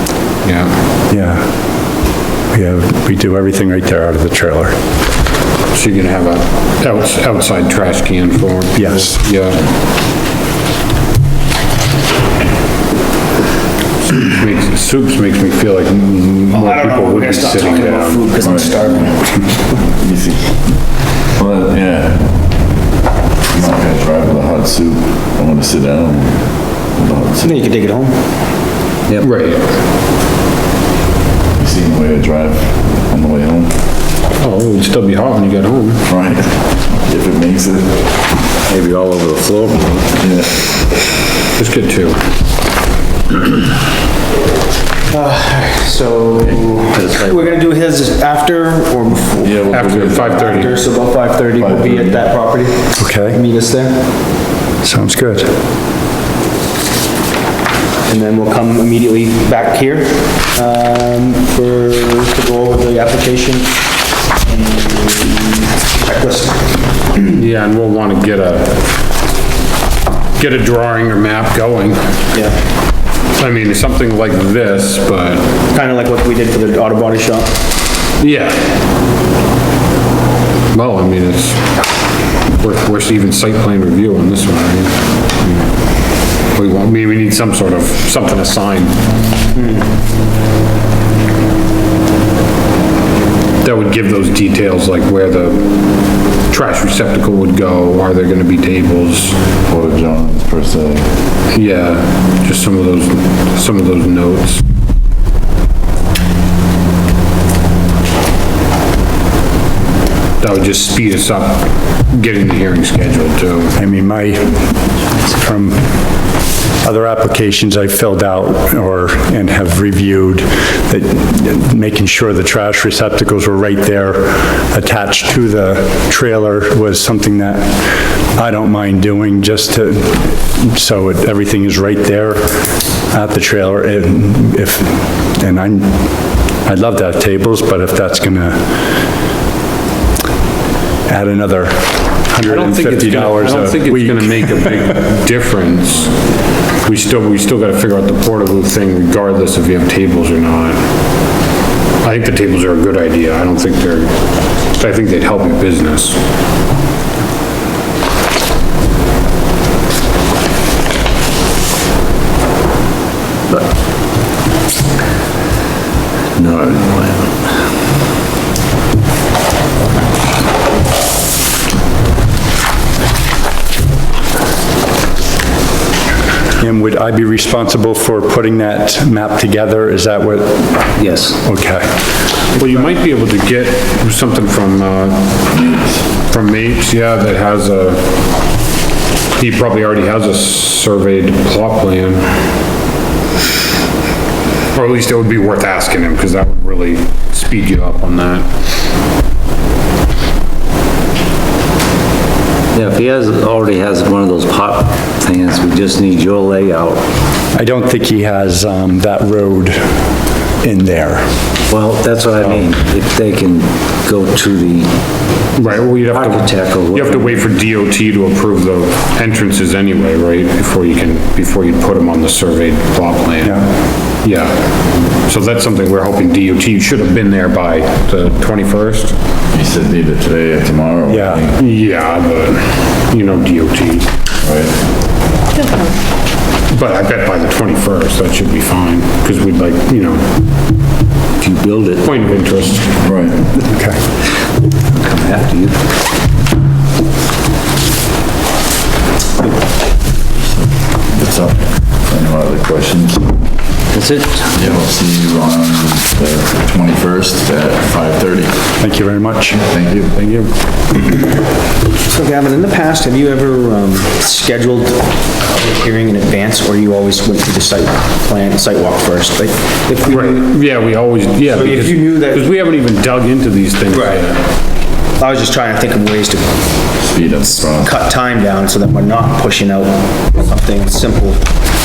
Yeah. yeah. We have, we do everything right there out of the trailer. So you're gonna have a outs- outside trash can for? Yes. Yeah. Makes- Soups makes me feel like m- more Oh, I don't know, people we're would gonna be stop sitting talking about down. food because I'm starving. Easy. Well, yeah. I'm not gonna drive with a hot soup. I'm gonna sit down with a hot soup. You can take it home. Right. You seen the way I drive on the way home? Oh, it'd still be hot when you get home. Right. If it makes it. Maybe all over the floor. Yeah. Just get two. So, we're gonna do his after or before? Yeah, we'll After do it. five thirty. After, so about five thirty, we'll be at that property. Okay. Meet us there, Sounds good. and then we'll come immediately back here, um, for, to go over the application and checklist. Yeah, and we'll wanna get a, get a drawing or map going. Yeah, I mean, something like this, but, kinda like what we did for the auto body shop. yeah. Well, I mean, it's, we're, we're even site plan review on this one, right? We want, we, we need some sort of, something assigned. That would give those details, like where the trash receptacle would go, are there gonna be tables? Porta Johns per se. Yeah, just some of those, some of those notes. That would just speed us up getting the hearing scheduled too. I mean, my, from other applications I filled out or, and have reviewed, that making sure the trash receptacles were right there attached to the trailer was something that I don't mind doing just to, so it- everything is right there at the trailer and if, and I'm, I'd love to have tables, but if that's gonna add another I hundred don't and think it's fifty gonna, I dollars don't a think it's week. gonna make a big difference. We still, we still gotta figure out the porta booth thing regardless if you have tables or not. I think the tables are a good idea. I don't think they're, I think they'd help your business. No, I didn't plan. And would I be responsible for putting that map together? Is that what, Yes. okay. Well, you might be able to get something from, uh, from Mapes, yeah, that has a, he probably already has a surveyed plot plan. Or at least it would be worth asking him, because that would really speed you up on that. Yeah, if he has, already has one of those pop things, we just need your layout. I don't think he has um, that road in there. Well, that's what I mean, if they can go to the, Right, well, you'd have to. Architect or You have to wait for DOT to approve the entrances anyway, right, before you can, before you put them on the surveyed plot plan. Yeah. Yeah, so that's something we're hoping DOT, you should have been there by the 21st. You said either today or tomorrow. I Yeah. think, Yeah, but, you know, DOT, Right? but I bet by the 21st, that should be fine, because we'd like, you know, if you build it, point of interest. Right. Okay. come after you. It's up. Any other questions? That's it. Yeah, we'll see you on the twenty-first at five-thirty. Thank you very much. Thank you. Thank you. So Gavin, in the past, have you ever, um, scheduled a public hearing in advance, or you always went through the site plan, site walk first? Like, if we, Right, yeah, we always, yeah, So if because, you knew that- because we haven't even dug into these things Right. yet. I was just trying to think of ways to Speed up, strong. cut time down so that we're not pushing out something simple,